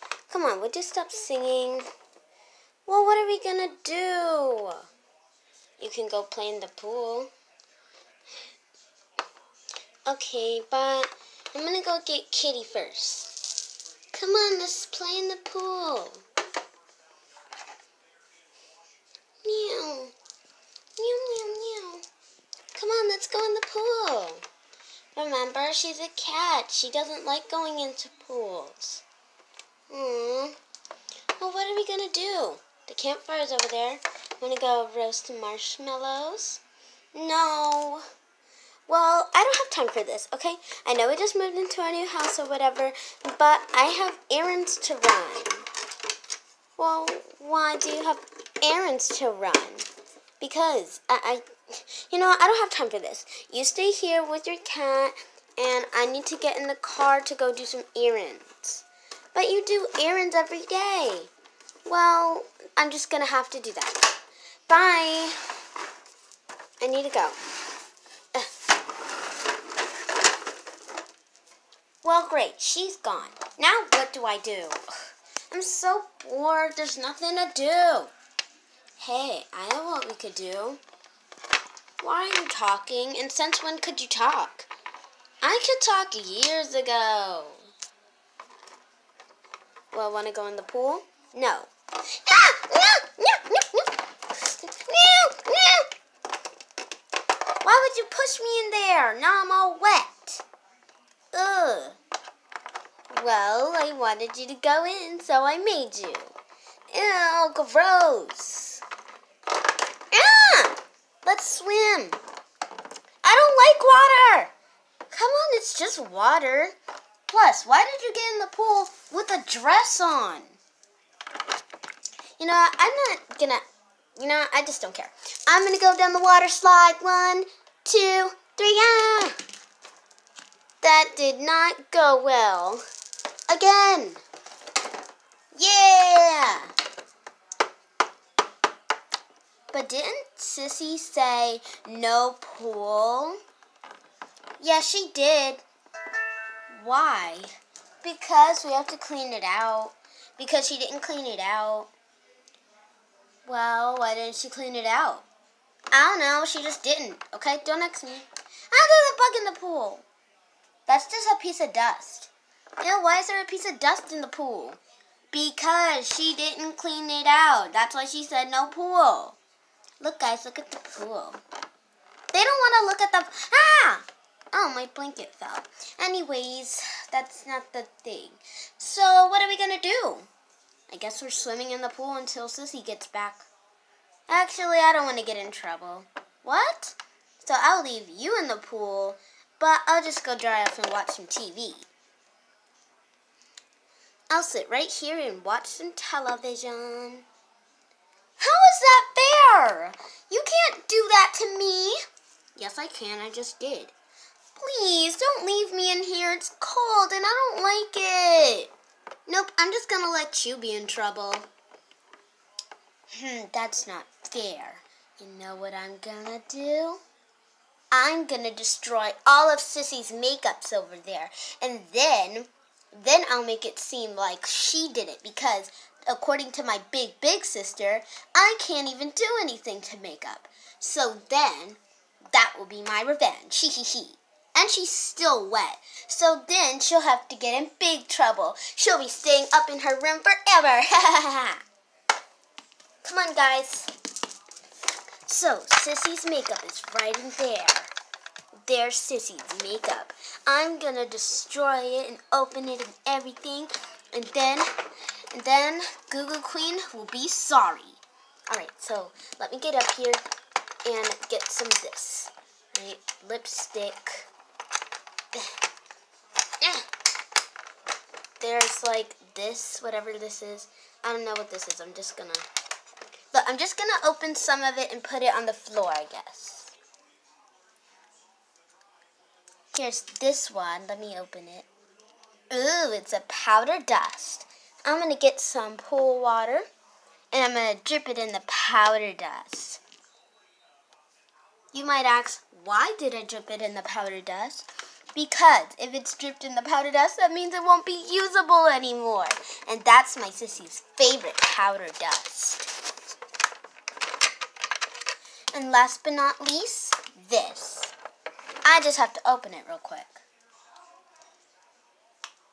Come on, would you stop singing? Well, what are we gonna do? You can go play in the pool. Okay, but I'm gonna go get Kitty first. Come on, let's play in the pool. Meow. Meow, meow, meow. Come on, let's go in the pool. Remember, she's a cat. She doesn't like going into pools. Hmm. Well, what are we gonna do? The campfire's over there. Wanna go roast marshmallows? No. Well, I don't have time for this, okay? I know we just moved into our new house or whatever, but I have errands to run. Well, why do you have errands to run? Because I, I you know, I don't have time for this. You stay here with your cat, and I need to get in the car to go do some errands. But you do errands every day. Well, I'm just gonna have to do that. Bye. I need to go. Well, great. She's gone. Now what do I do? I'm so bored. There's nothing to do. Hey, I know what we could do. Why are you talking? And since when could you talk? I could talk years ago. Well, want to go in the pool? No. Ah! No! No! No! No! No! No! Why would you push me in there? Now I'm all wet. Ugh. Well, I wanted you to go in, so I made you. Ew, gross. Let's swim. I don't like water. Come on, it's just water. Plus, why did you get in the pool with a dress on? You know, I'm not gonna, you know, I just don't care. I'm gonna go down the water slide. One, two, three, ah! That did not go well. Again. Yeah! But didn't Sissy say no pool? Yeah, she did. Why? Because we have to clean it out. Because she didn't clean it out. Well, why didn't she clean it out? I don't know. She just didn't. Okay, don't ask me. How there's a bug in the pool? That's just a piece of dust. Yeah, why is there a piece of dust in the pool? Because she didn't clean it out. That's why she said no pool. Look, guys, look at the pool. They don't want to look at the... Ah! Oh, my blanket fell. Anyways, that's not the thing. So, what are we going to do? I guess we're swimming in the pool until Sissy gets back. Actually, I don't want to get in trouble. What? So I'll leave you in the pool, but I'll just go dry off and watch some TV. I'll sit right here and watch some television. How is that fair? You can't do that to me. Yes, I can. I just did. Please, don't leave me in here. It's cold and I don't like it. Nope, I'm just gonna let you be in trouble. Hmm, that's not fair. You know what I'm gonna do? I'm gonna destroy all of Sissy's makeups over there. And then, then I'll make it seem like she did it because according to my big, big sister, I can't even do anything to makeup. So then, that will be my revenge. Hee hee hee. And she's still wet. So then she'll have to get in big trouble. She'll be staying up in her room forever. Come on, guys. So, Sissy's makeup is right in there. There's Sissy's makeup. I'm gonna destroy it and open it and everything. And then, and then Goo Goo Queen will be sorry. Alright, so let me get up here and get some of this. Right, lipstick. There's like this, whatever this is. I don't know what this is. I'm just gonna... Look, I'm just gonna open some of it and put it on the floor, I guess. Here's this one. Let me open it. Ooh, it's a powder dust. I'm gonna get some pool water and I'm gonna drip it in the powder dust. You might ask, why did I drip it in the powder dust? Because if it's dripped in the powder dust, that means it won't be usable anymore. And that's my sissy's favorite powder dust. And last but not least, this. I just have to open it real quick.